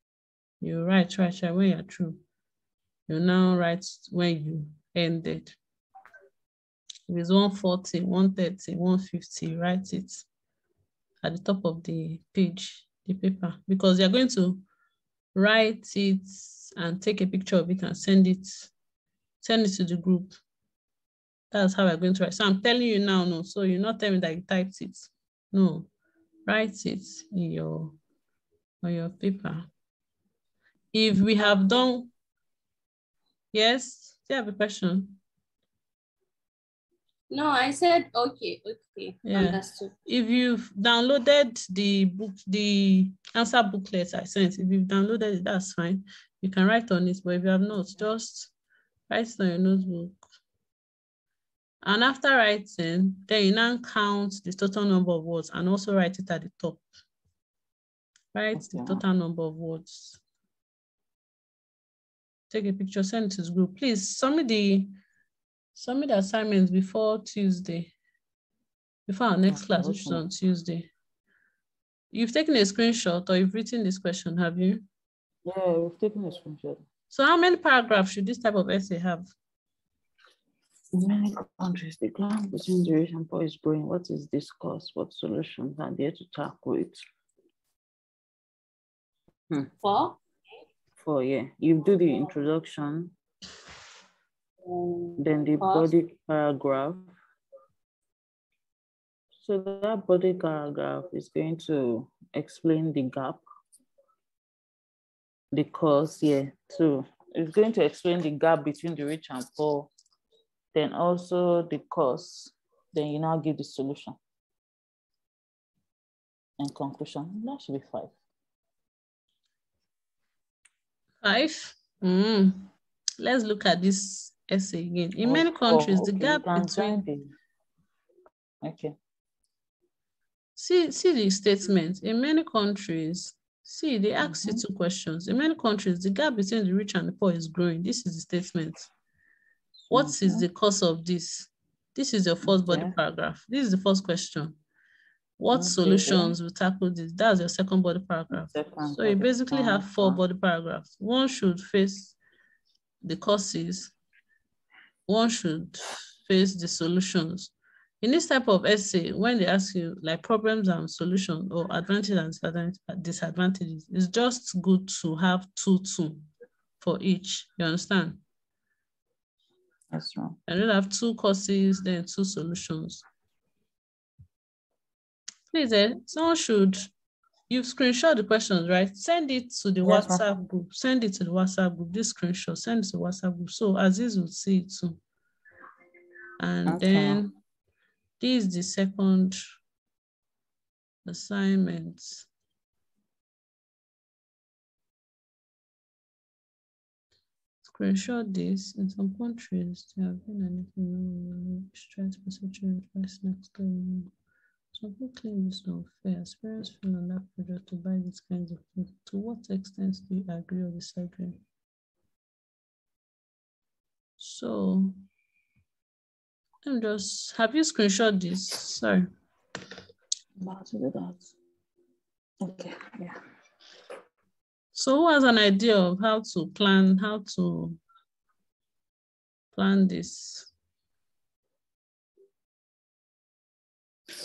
You write, write, write when you're through. You now write when you ended. If it's 140, 130, 150, write it at the top of the page, the paper, because you're going to write it and take a picture of it and send it Send it to the group. That's how we're going to write. So I'm telling you now, no. So you're not telling me that you typed it. No, write it in your on your paper. If we have done, yes, do you have a question? No, I said okay, okay, Yeah. understood. If you've downloaded the book, the answer booklet I sent, if you've downloaded it, that's fine. You can write on it, but if you have not, just write it on your notebook. And after writing, then you now count the total number of words and also write it at the top. Write the total number of words. Take a picture, send it to the group. Please submit the submit the assignments before Tuesday. Before our next Okay, class, which is on Tuesday. You've taken a screenshot or you've written this question, have you? Yeah, we've taken a screenshot. So how many paragraphs should this type of essay have? In many countries, the ground between duration and poor is growing. What is this discussed? What solutions are there to tackle it? Four. For yeah, you do the introduction, um, then the Pause. body paragraph. So that body paragraph is going to explain the gap, the cause, yeah. So it's going to explain the gap between the rich and poor, then also the cause. Then you now give the solution. And conclusion, that should be five. Five. Mm. Let's look at this essay again. In Oh, many countries, oh, the okay, you gap between the- Okay. see see the statement. In many countries, see they ask you Mhm. two questions. In many countries, the gap between the rich and the poor is growing. This is the statement. What is Mhm. the cause of this? This is your first body Okay. paragraph. This is the first question. What Okay, solutions will tackle this? That's your second body paragraph. Second So you basically have four body paragraphs. One should face the causes. One should face the solutions. In this type of essay, when they ask you like problems and solution or advantages and disadvantages, it's just good to have two, two for each. You understand? That's wrong. And then I have two causes, then two solutions. Please, eh, someone should, you've screenshot the questions, right? Send it to the Yes, ma'am. WhatsApp group. Send it to the WhatsApp group. This screenshot, send it to the WhatsApp group. So Aziz will see it too. And Okay, then this is the second assignment. Screenshot this. In some countries, there have been anything stress perception price next to some people claim it's not fair. Parents feel under pressure to buy these kinds of things. To what extent do you agree or disagree? So, I'm just, have you screenshot this? Sorry. About to do that. Okay, yeah. So who has an idea of how to plan, how to plan this?